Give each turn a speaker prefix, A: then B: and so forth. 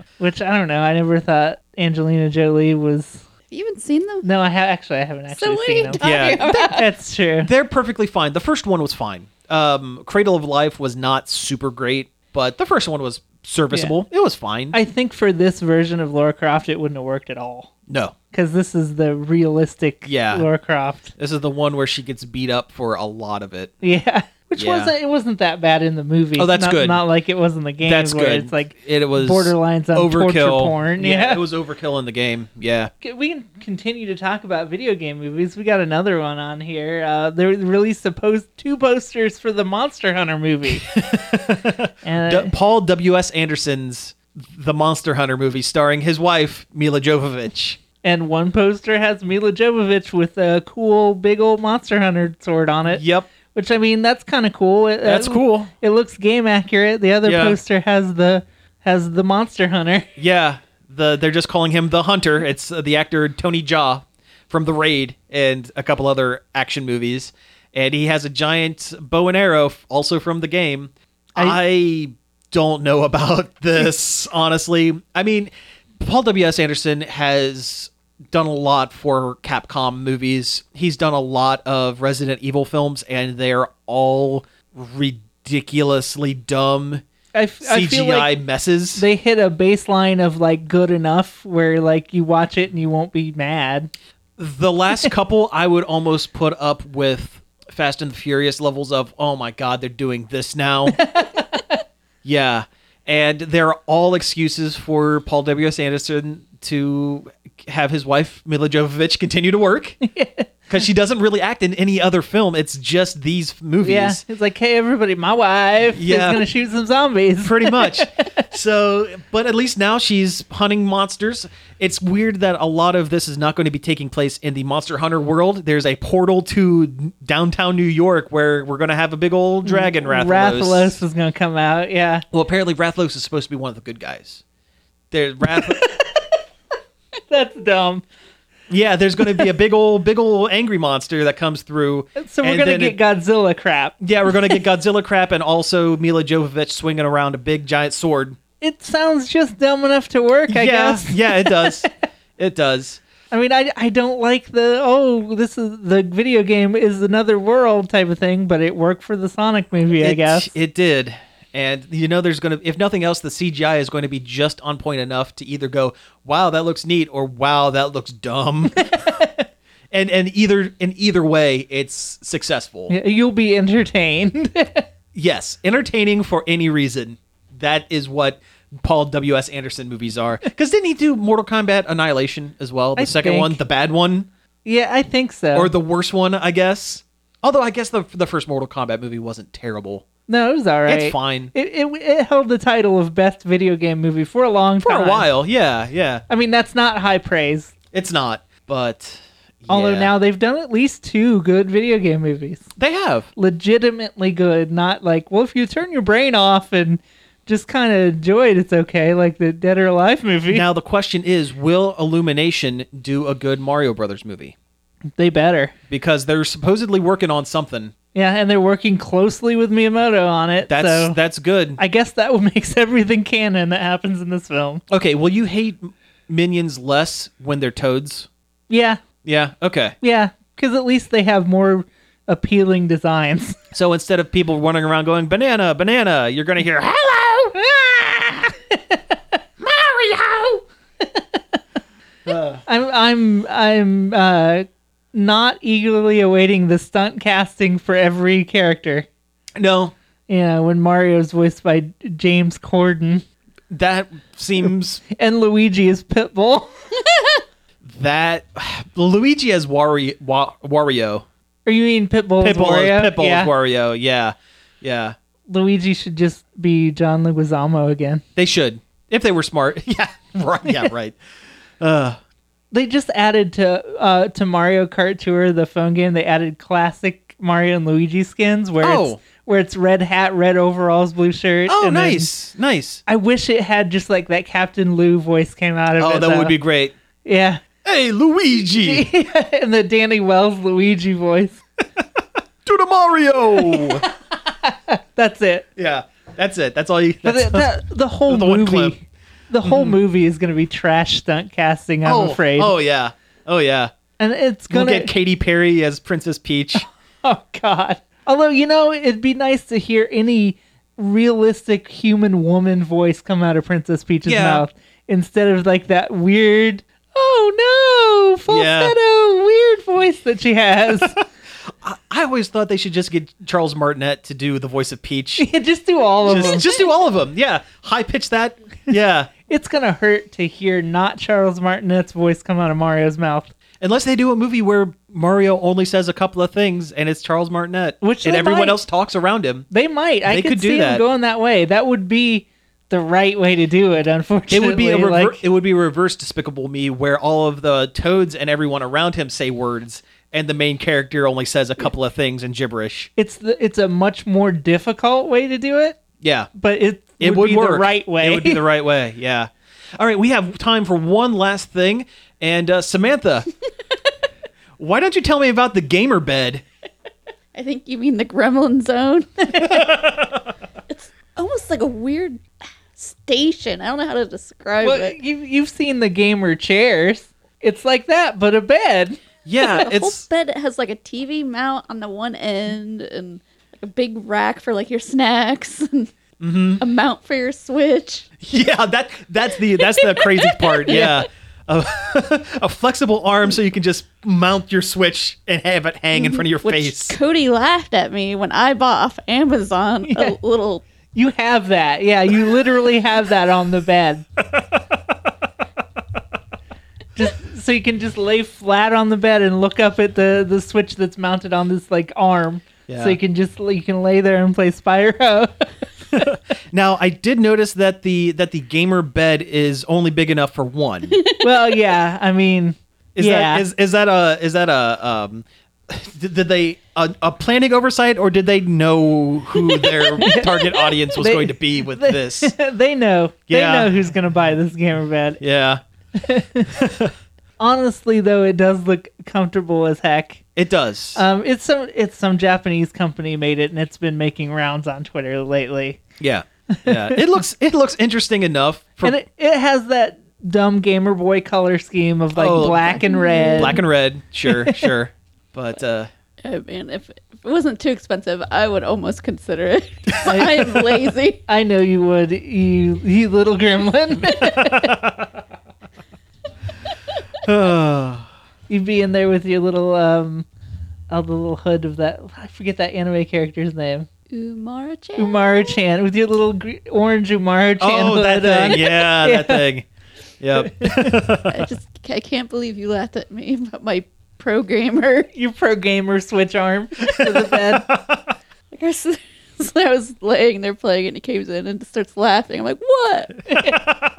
A: which I don't know. I never thought Angelina Jolie was.
B: Have you even seen them?
A: No, I have actually. I haven't
B: So
A: actually
B: what are
A: seen
B: you
A: them.
B: talking
C: Yeah.
B: about?
A: That's true.
C: they're perfectly fine. The first one was fine. Um, Cradle of Life was not super great, but the first one was serviceable. It was fine.
A: I think for this version of Laura Croft, it wouldn't have worked at all
C: no,
A: because this is the realistic
C: Yeah.
A: Laura Croft.
C: this is the one where she gets beat up for a lot of it.
A: Yeah, which
C: Yeah.
A: wasn't it wasn't that bad in the movie.
C: Oh, that's
A: not,
C: good.
A: Not like it was in the game.
C: That's
A: where
C: good.
A: It's like
C: it was
A: borderlines on
C: overkill.
A: torture porn. Yeah,
C: it was overkill in the game. Yeah,
A: C- we can continue to talk about video game movies. We got another one on here. Uh, they released a post two posters for the Monster Hunter movie. and
C: D- Paul W. S. Anderson's the Monster Hunter movie starring his wife Mila Jovovich.
A: and one poster has Mila Jovovich with a cool big old Monster Hunter sword on it.
C: Yep,
A: Which I mean, that's kind of cool. It,
C: that's
A: it-
C: cool.
A: It looks game accurate. The other
C: Yeah.
A: poster has the has the Monster Hunter.
C: Yeah, the they're just calling him the Hunter. It's uh, the actor Tony Jaa from The Raid and a couple other action movies, and he has a giant bow and arrow, f- also from the game. I, don't know about this honestly. I mean, Paul W S Anderson has done a lot for Capcom movies. He's done a lot of Resident Evil films, and they're all ridiculously dumb
A: I, f- I feel
C: CGI
A: like
C: messes.
A: they hit a baseline of like good enough where like you watch it and you won't be mad.
C: the last couple I would almost put up with Fast and the Furious levels of oh my god they're doing this now. yeah. And they're all excuses for Paul W.S. Anderson to have his wife Mila Jovovich continue to work cuz she doesn't really act in any other film. It's just these movies.
A: Yeah, it's like, hey, everybody, my wife
C: Yeah.
A: is gonna shoot some zombies.
C: pretty much. so, but at least now she's hunting monsters. It's weird that a lot of this is not going to be taking place in the Monster Hunter world. There's a portal to downtown New York where we're going to have a big old dragon Rathalos.
A: Mm, Rathalos is gonna come out. Yeah,
C: Well, apparently Rathalos is supposed to be one of the good guys. There, Rath-
A: that's dumb.
C: yeah, there's going to be a big old, big old angry monster that comes through.
A: So we're
C: and
A: gonna
C: then
A: get
C: it-
A: Godzilla crap.
C: yeah, we're going to get Godzilla crap and also Mila Jovovich swinging around a big giant sword.
A: It sounds just dumb enough to work, I
C: yeah,
A: guess.
C: yeah, it does. It does.
A: I mean, I, I don't like the oh this is the video game is another world type of thing, but it worked for the Sonic movie, I
C: it,
A: guess.
C: it did. And you know, there's gonna, if nothing else, the CGI is going to be just on point enough to either go, "Wow, that looks neat," or "Wow, that looks dumb." and and either in either way, it's successful.
A: Yeah, You'll be entertained.
C: Yes, entertaining for any reason. That is what Paul W. S. Anderson movies are. Because didn't he do Mortal Kombat Annihilation as well? The
A: I
C: second
A: think-
C: one, the bad one,
A: yeah, I think so.
C: or the worst one, I guess. Although I guess the the first Mortal Kombat movie wasn't terrible.
A: no, it was all right.
C: It's fine
A: It, it it held the title of best video game movie for a long
C: for
A: time.
C: a while. Yeah, yeah.
A: I mean, that's not high praise.
C: It's not, but
A: Although
C: yeah.
A: now they've done at least two good video game movies.
C: they have.
A: legitimately good, not like, well, if you turn your brain off and just kind of enjoy it, it's okay, like the Dead or Alive movie.
C: Now the question is, will Illumination do a good Mario Brothers movie?
A: They better.
C: Because they're supposedly working on something.
A: Yeah, and they're working closely with Miyamoto on it.
C: That's
A: so
C: that's good.
A: I guess that what makes everything canon that happens in this film.
C: okay, will you hate minions less when they're toads?
A: Yeah,
C: Yeah, okay.
A: yeah, because at least they have more appealing designs.
C: So instead of people running around going banana, banana, you're gonna hear hello
A: Ah! Mario! I'm I'm I'm uh, not eagerly awaiting the stunt casting for every character.
C: No,
A: You know, when Mario's voiced by James Corden
C: that seems
A: and Luigi is Pitbull.
C: that Luigi as Wario. Wa- Wario.
A: Or you mean Pitbull? is
C: Pitbull
A: Wario?
C: as Pitbull
A: yeah.
C: as Wario. Yeah, yeah.
A: Luigi should just be John Leguizamo again.
C: They should if they were smart. yeah, right. Yeah, right.
A: They just added to uh, to Mario Kart Tour, the phone game. They added classic Mario and Luigi skins where
C: Oh.
A: it's where it's red hat, red overalls, blue shirt.
C: Oh,
A: and then-
C: nice, nice.
A: I wish it had just like that Captain Lou voice came out of it.
C: Oh, that
A: though.
C: would be great.
A: yeah,
C: Hey, Luigi,
A: and the Danny Wells Luigi voice.
C: do the Mario.
A: That's it.
C: yeah, that's it. That's all you.
A: But
C: That's,
A: the, the, the whole
C: the one clip.
A: movie, the whole movie is going to be trash stunt casting. I'm
C: oh,
A: afraid,
C: Oh yeah. Oh yeah.
A: and it's
C: We'll
A: going to
C: get Katy Perry as Princess Peach.
A: Oh God! Although you know, it'd be nice to hear any realistic human woman voice come out of Princess Peach's
C: Yeah.
A: mouth instead of like that weird, oh no, falsetto weird voice that she has.
C: I always thought they should just get Charles Martinet to do the voice of Peach.
A: yeah, just do all of them.
C: Just, just do all of them. Yeah, high pitch that. Yeah,
A: It's gonna hurt to hear not Charles Martinet's voice come out of Mario's mouth,
C: unless they do a movie where Mario only says a couple of things and it's Charles Martinet,
A: Which
C: and
A: they
C: everyone
A: might.
C: else talks around him.
A: they might. I
C: They
A: could,
C: could do
A: see
C: that.
A: them going that way. That would be the right way to do it. Unfortunately,
C: It would be a rever-
A: like,
C: it would be a reverse Despicable Me, where all of the toads and everyone around him say words, and the main character only says a couple of things and gibberish.
A: it's the, it's a much more difficult way to do it.
C: Yeah,
A: but it
C: it
A: would,
C: would,
A: be
C: work
A: the right way.
C: It would be the right way. Yeah. All right, we have time for one last thing, and uh, Samantha, why don't you tell me about the gamer bed?
B: I think you mean the Gremlin Zone. it's almost like a weird station. I don't know how to describe
A: well,
B: it.
A: you, you've seen the gamer chairs. It's like that, but a bed.
C: Yeah,
B: The whole
C: it's
B: bed has like a TV mount on the one end and like a big rack for like your snacks and
C: Mm-hmm.
B: a mount for your Switch.
C: yeah that that's the that's the crazy part. Yeah. A, a flexible arm so you can just mount your switch and have it hang in front of your
B: Which
C: face.
B: Cody laughed at me when I bought off Amazon
A: Yeah.
B: a little.
A: You have that. Yeah, you literally have that on the bed. just so you can just lay flat on the bed and look up at the the switch that's mounted on this like arm.
C: Yeah.
A: So you can just you can lay there and play Spyro.
C: Now, I did notice that the that the gamer bed is only big enough for one.
A: well, yeah. I mean,
C: Is
A: yeah.
C: that is, is that a is that a um did, did they a, a planning oversight or did they know who their target audience was
A: They-
C: going to be with
A: they-
C: this?
A: they know.
C: Yeah.
A: They know who's gonna buy this gamer bed.
C: Yeah.
A: honestly though it does look comfortable as heck
C: It does.
A: um it's some it's some japanese company made it and it's been making rounds on twitter lately
C: yeah. Yeah. It looks it looks interesting enough for
A: and it, it has that dumb gamer boy color scheme of like
C: Oh,
A: black and red
C: black and red. Sure, sure. But uh
B: I mean, if, if it wasn't too expensive, I would almost consider it. I am lazy.
A: i know you would you you little gremlin
C: Oh,
A: you'd be in there with your little um oh, the little hood of that i forget that anime character's name
B: Umara Chan.
A: umara chan with your little gre orange umara chan
C: Oh,
A: hood
C: that
A: on.
C: thing. Yeah, that thing. Yep.
B: I just I can't believe you laughed at me about my programmer.
A: your pro gamer switch arm to the bed.
B: Like I was, so I was laying there playing, and he comes in and starts laughing. I'm like, "What?